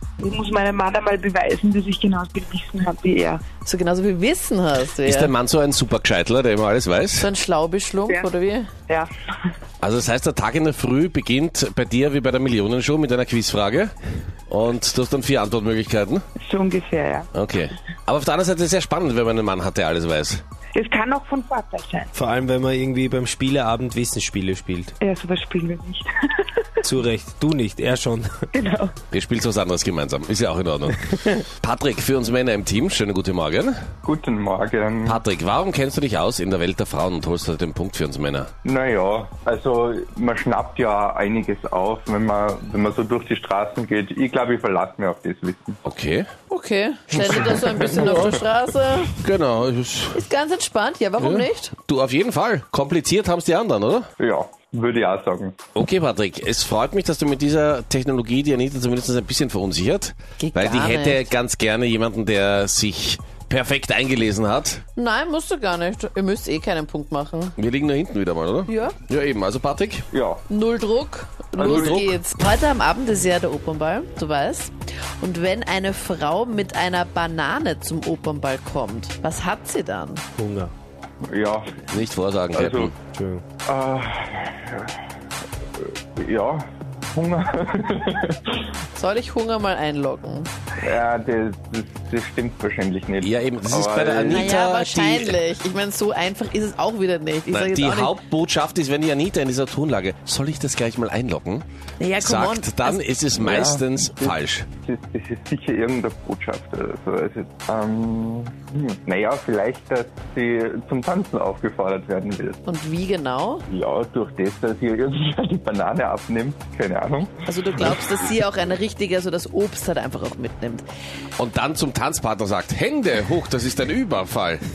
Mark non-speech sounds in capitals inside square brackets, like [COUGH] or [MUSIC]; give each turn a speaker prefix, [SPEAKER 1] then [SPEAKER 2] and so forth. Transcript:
[SPEAKER 1] Ich muss meinem Mann einmal beweisen, dass ich genauso gewissen habe wie er.
[SPEAKER 2] So genauso wie Wissen hast du,
[SPEAKER 3] Ist
[SPEAKER 2] ja.
[SPEAKER 3] dein Mann so ein super Gescheitler, der immer alles weiß?
[SPEAKER 2] So ein Schlaubeschlump,
[SPEAKER 1] Ja.
[SPEAKER 2] oder wie?
[SPEAKER 1] Ja.
[SPEAKER 3] Also das heißt, der Tag in der Früh beginnt bei dir wie bei der Millionenshow mit einer Quizfrage. Und du hast dann vier Antwortmöglichkeiten.
[SPEAKER 1] So ungefähr, ja.
[SPEAKER 3] Okay. Aber auf der anderen Seite sehr spannend, wenn man einen Mann hat, der alles weiß.
[SPEAKER 1] Es kann auch von Vorteil sein.
[SPEAKER 4] Vor allem, wenn man irgendwie beim Spieleabend Wissensspiele spielt.
[SPEAKER 1] Ja, sowas spielen wir nicht. [LAUGHS]
[SPEAKER 4] Zu Recht. Du nicht, er schon.
[SPEAKER 1] genau.
[SPEAKER 3] Ihr spielt was anderes gemeinsam. Ist ja auch in [LAUGHS] Ordnung. Patrick, für uns Männer im Team, schönen guten Morgen.
[SPEAKER 5] Guten Morgen.
[SPEAKER 3] Patrick, warum kennst du dich aus in der Welt der Frauen und holst heute den Punkt für uns Männer?
[SPEAKER 5] Naja, also man schnappt ja einiges auf, wenn man, wenn man so durch die Straßen geht. Ich glaube, ich verlasse mich auf das Wissen.
[SPEAKER 3] Okay.
[SPEAKER 2] Okay. Schneidet da so ein bisschen auf der Straße.
[SPEAKER 3] Genau. es-
[SPEAKER 2] Ist ganz entspannt. Ja, warum nicht?
[SPEAKER 3] Du, auf jeden Fall. Kompliziert haben es die anderen, oder?
[SPEAKER 5] Ja, würde ich auch sagen.
[SPEAKER 3] Okay, Patrick, es freut mich, dass du mit dieser Technologie die Anita zumindest ein bisschen verunsichert.
[SPEAKER 2] Geht
[SPEAKER 3] weil die
[SPEAKER 2] gar
[SPEAKER 3] hätte
[SPEAKER 2] nicht.
[SPEAKER 3] ganz gerne jemanden, der sich perfekt eingelesen hat.
[SPEAKER 2] Nein, musst du gar nicht. Ihr müsst eh keinen Punkt machen.
[SPEAKER 3] Wir liegen da hinten wieder mal, oder?
[SPEAKER 2] Ja.
[SPEAKER 3] Ja, eben. Also, Patrick,
[SPEAKER 5] Ja,
[SPEAKER 2] Null Druck. Los
[SPEAKER 3] Ah, null Druck.
[SPEAKER 2] geht's. Heute am Abend ist ja der Opernball, du weißt. Und wenn eine Frau mit einer Banane zum Opernball kommt, was hat sie dann?
[SPEAKER 4] Hunger.
[SPEAKER 5] ja,
[SPEAKER 3] nicht vorsagen,
[SPEAKER 5] also,
[SPEAKER 3] Captain.
[SPEAKER 4] Entschuldigung.
[SPEAKER 5] äh, ja. Hunger, [LAUGHS]
[SPEAKER 2] Soll ich Hunger mal einloggen?
[SPEAKER 5] ja, das, das, das stimmt wahrscheinlich nicht.
[SPEAKER 3] Ja, eben. Das ist bei der
[SPEAKER 5] äh,
[SPEAKER 3] Anita.
[SPEAKER 2] Naja,
[SPEAKER 3] die-
[SPEAKER 2] wahrscheinlich. Ich meine, so einfach ist es auch wieder nicht. Ich sag
[SPEAKER 3] Nein,
[SPEAKER 2] jetzt
[SPEAKER 3] die
[SPEAKER 2] auch nicht,
[SPEAKER 3] Hauptbotschaft ist, wenn die Anita in dieser Tonlage, soll ich das gleich mal einloggen?
[SPEAKER 2] Naja, come on. Also,
[SPEAKER 3] sagt, dann ist es meistens falsch.
[SPEAKER 5] Das, das ist sicher irgendeine Botschaft. oder so. Also, ähm, hm, naja, vielleicht, dass sie zum Tanzen aufgefordert werden will.
[SPEAKER 2] Und wie genau?
[SPEAKER 5] Ja, durch das, dass ihr irgendwer die Banane abnimmt, keine Ahnung.
[SPEAKER 2] Also du glaubst, dass sie auch eine richtige, also das Obst halt einfach auch mitnimmt.
[SPEAKER 3] Und dann zum Tanzpartner sagt, Hände hoch, das ist ein Überfall.